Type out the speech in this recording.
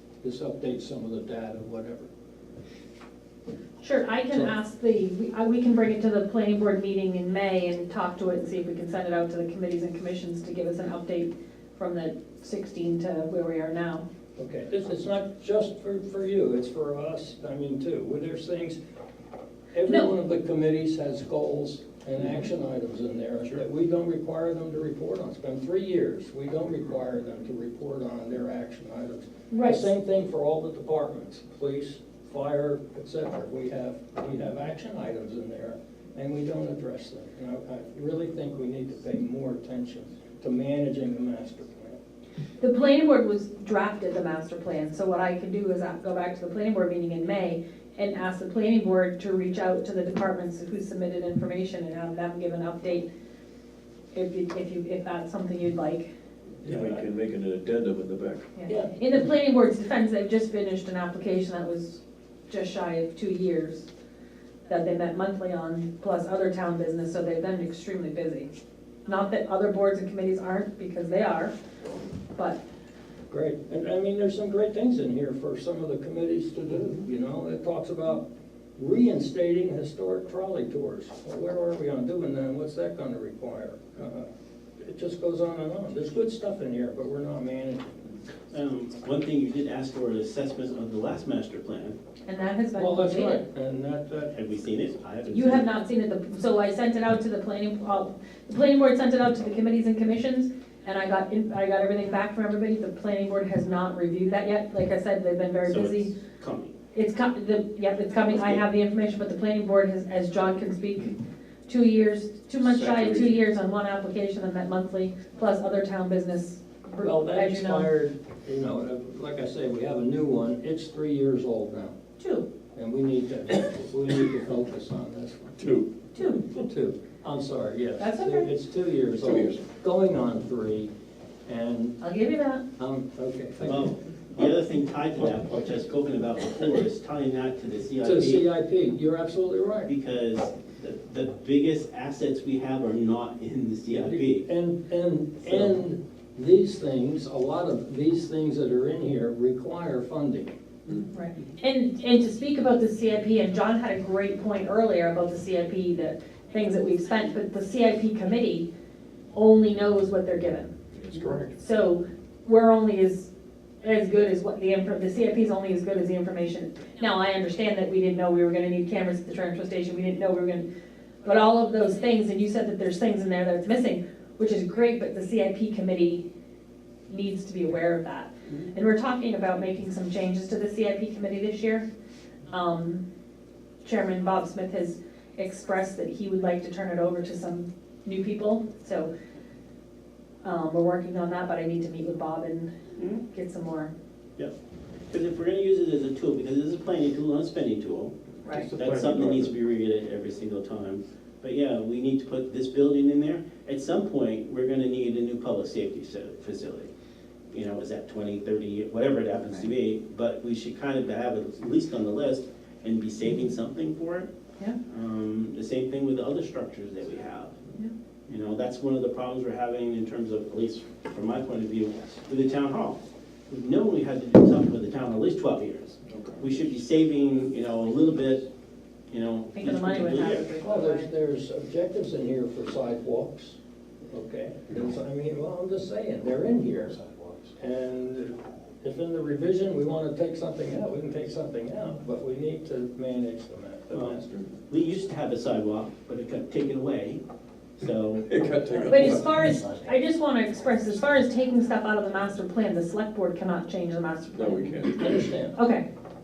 just update some of the data, whatever. Sure, I can So- ask the, we I- we can bring it to the planning board meeting in May and talk to it and see if we can send it out to the committees and commissions to give us an update from the 16 to where we are now. Okay, this is not just for, for you, it's for us, I mean, too, where there's things, every No. one of the committees has goals and action items in there that we don't require them to report on. It's been three years, we don't require them to report on their action items. Right. The same thing for all the departments, police, fire, et cetera. We have, we have action items in there, and we don't address them. And I, I really think we need to pay more attention to managing the master plan. The planning board was drafted the master plan, so what I can do is I- go back to the planning board meeting in May and ask the planning board to reach out to the departments who submitted information and have them give an update if you, if you, if that's something you'd like. And we can make an addendum in the back. Yeah. Yeah. In the planning board's defense, they've just finished an application that was just shy of two years that they met monthly on, plus other town business, so they've been extremely busy. Not that other boards and committees aren't, because they are, but Great, and I mean, there's some great things in here for some of the committees to do, you know, it talks about reinstating historic trolley tours. Well, Where are we on doing that, and what's that gonna require? Uh, It just goes on and on, there's good stuff in here, but we're not managing. Um, one thing you did ask for an assessment of the last master plan. And that has been Well, that's right, completed. and that, that, Have we seen it? I haven't. You seen have it. not seen it, the- so I sent it out to the planning, oh, the planning board sent it out to the committees and commissions, and I got, in- I got everything back from everybody. The planning board has not reviewed that yet. Like I said, they've been very So it's busy. Coming. It's com, the, yeah, it's coming, I have the information, but the planning board has, as John can speak, two years, two months shy of two Saturation. years on one application and that monthly, plus other town business, well, that as you know. expired, you know, uh, like I say, we have a new one, it's three years old now, Two, and we need to, we need to focus on this one. Two. two, Two, I'm sorry, yes. That's okay. It's two years Two old. years. Going on three, and, I'll give you that. um, okay, thank Oh, Well, you. the other thing tied to that, which I've spoken about before, is tying that to the To CIP. CIP, you're absolutely right. Because the, the biggest assets we have are not in the CIP. And, and, and these things, a lot of these things that are in here require funding. Right, and, and to speak about the CIP, and John had a great point earlier about the CIP, the things that we've spent, but the CIP committee only knows what they're given. That's correct. So we're only as, as good as what the, info- the CIP is only as good as the information. Now, I understand that we didn't know we were gonna need cameras at the transfer station, we didn't know we were gonna, but all of those things, and you said that there's things in there that's missing, which is great, but the CIP committee needs to be aware of that. And we're talking about making some changes to the CIP committee this year. Um, Chairman Bob Smith has expressed that he would like to turn it over to some new people, so um, we're working on that, but I need to meet with Bob and Mhm. get some more. Yep. Because if we're gonna use it as a tool, because this is a planning tool, not a spending tool, Right. It's a that's planning something that needs to document. be reviewed every single time. But yeah, we need to put this building in there. At some point, we're gonna need a new public safety so- facility. You know, is that twenty, thirty, whatever it happens to be, but we should kind of have it at least on the list and be saving something for it. Yeah. Um, the same thing with the other structures that we have. Yeah. You know, that's one of the problems we're having in terms of, at least from my point of view, with the town hall. We've known we had to do something with the town at least twelve years. We should be saving, you know, a little bit, you know. Think of the each money would particular have. year. Well, there's, there's objectives in here for sidewalks, okay? There's- I mean, well, I'm just saying, they're in here. And if in the revision, we want to take something out, we can take something out, but we need to manage the ma- the Well, master. We used to have a sidewalk, but it got taken away, so. It got taken. But as far as, I just want to express, as far as taking stuff out of the master plan, the select board cannot change the master No, plan. we can't. I understand, Okay,